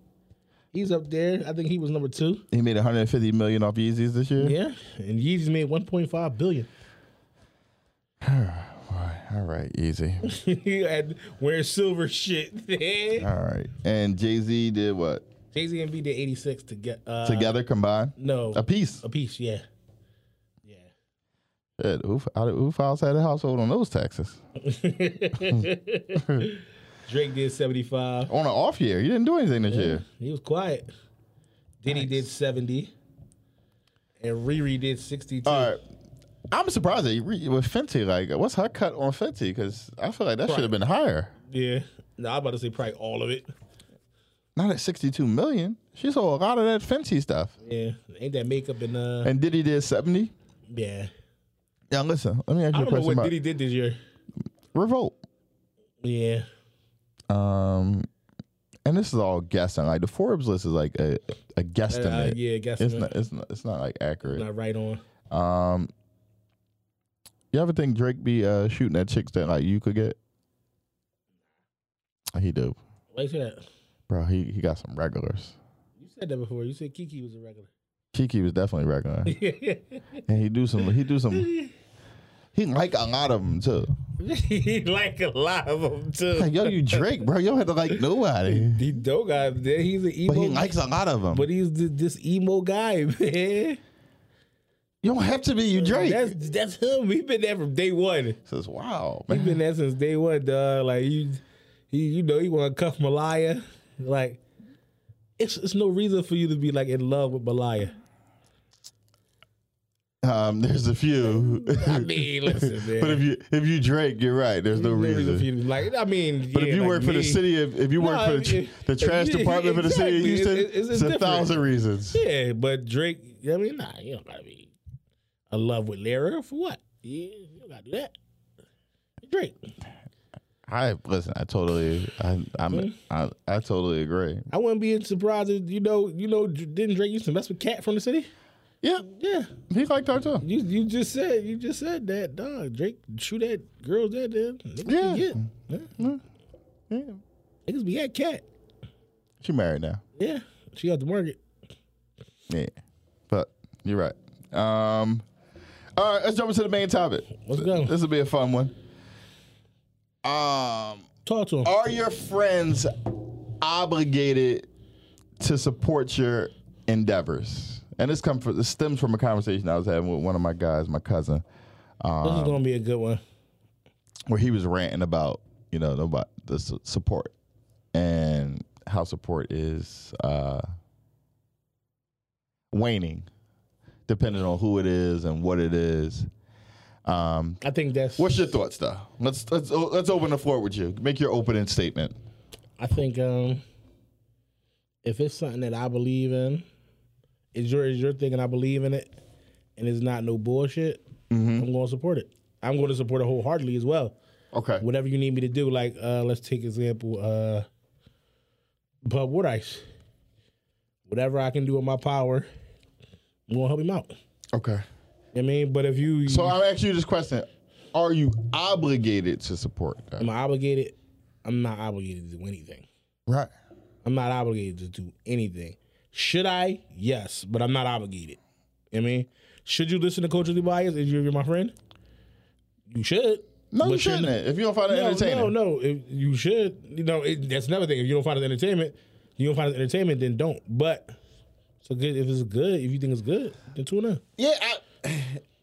he's up there. I think he was number two. He made 150 million off Yeezys this year. Yeah, and Yeezy made 1.5 billion. All right, easy. he had wearing silver shit. Jay All right. And Jay Z did what? Z and B did 86 to get uh, Together combined, No, a piece. A piece, yeah. Yeah. Shit, who, how did, who files had a household on those taxes Drake did 75. on an off year? You didn't do anything this year. He was quiet. Diddy did 70. And Riri did 62. All right. I'm surprised that you re- with Fenty. Like, what's her cut on Fenty? Because I feel like that should have been higher. Yeah. No, I'm about to say probably all of it. Not at 62 million. She sold a lot of that Fenty stuff. Yeah. Ain't that makeup and uh And Diddy did 70. yeah. Now listen, let me ask I you a don't know question what about Diddy did this year. Revolt. Yeah. Um, and this is all guessing. Like the Forbes list is like a, a Uh, guesstimate. yeah, guess It's not, not. It's not. It's not like accurate. not right on. Um, you ever think Drake be uh shooting at chicks that like you could get? Ah, He do, Wait for that. bro. He he got some regulars. You said that before. You said Kiki was a regular. Kiki was definitely regular, and he do some. He do some. He like a lot of them too. he like a lot of them too. Like, yo, you Drake, bro. You don't have to like nobody. He dope guy. man. He's an emo. But he likes a lot of them. but he's th- this emo guy, man. you don't have to be you Drake. This That's that's him. He been there from day one. says, wow. He Man. been there since day one, dog. Like he, he, you know, he want to cuff Malaya. Like it's it's no reason for you to be like in love with Malaya. Um, there's a few. I mean, listen, man. but if you if you Drake, you're right. There's no, No reason. for you to be like, I mean, but yeah, if you like work for the me. city, if, if you work No, for the, tr- if- the if trash you- department for the city of exactly, Houston, it- it's- it's, it's a different. thousand reasons. Yeah, but Drake, I mean, nah, you don't gotta be in love with Lyra for what? Yeah, you don't gotta do that. Drake. I listen. I totally. I I'm, I I totally agree. I wouldn't be surprised if you know, you know, didn't Drake used to mess with Cat from the city? Yeah, Yeah, he liked her too. you you just said you just said that dog Drake shoot that girl that then Yeah. yeah. Yeah. niggas be at Cat She married now. yeah she out the market Yeah, but you're right. Um, all right, let's jump into the main topic. Let's go. This will be a fun one. Um, talk to him are your friends obligated to support your endeavors? And this comes from this stems from a conversation I was having with one of my guys, my cousin, this is gonna be a good one where he was ranting about you know about the su- support and how support is uh, waning, depending on who it is and what it is. Um, I think that's what's your thoughts, though? Let's let's o- let's open the floor with you. Make your opening statement. I think um if it's something that I believe in is your is your thing and I believe in it and it's not no bullshit I'm gonna support it I'm gonna support it wholeheartedly as well Okay. whatever you need me to do. Like, uh, let's take example, uh, Bud Wood Ice. Whatever I can do in my power, I'm gonna help him out. Okay. You know what I mean, but if you, So I'm asking you this question: Are you obligated to support? that? I'm obligated. I'm not obligated to do anything. Right. I'm not obligated to do anything. Should I? Yes, but I'm not obligated. You know what I mean, should you listen to culturally biased? Is you you're my friend? You should. No, you But you're shouldn't. not- If you don't find it No, entertaining, no, no. If you should, you know, it, that's another thing. If you don't find it entertainment, you don't find it entertainment, then don't. But so good if it's good, if you think it's good, then tune in. yeah, I,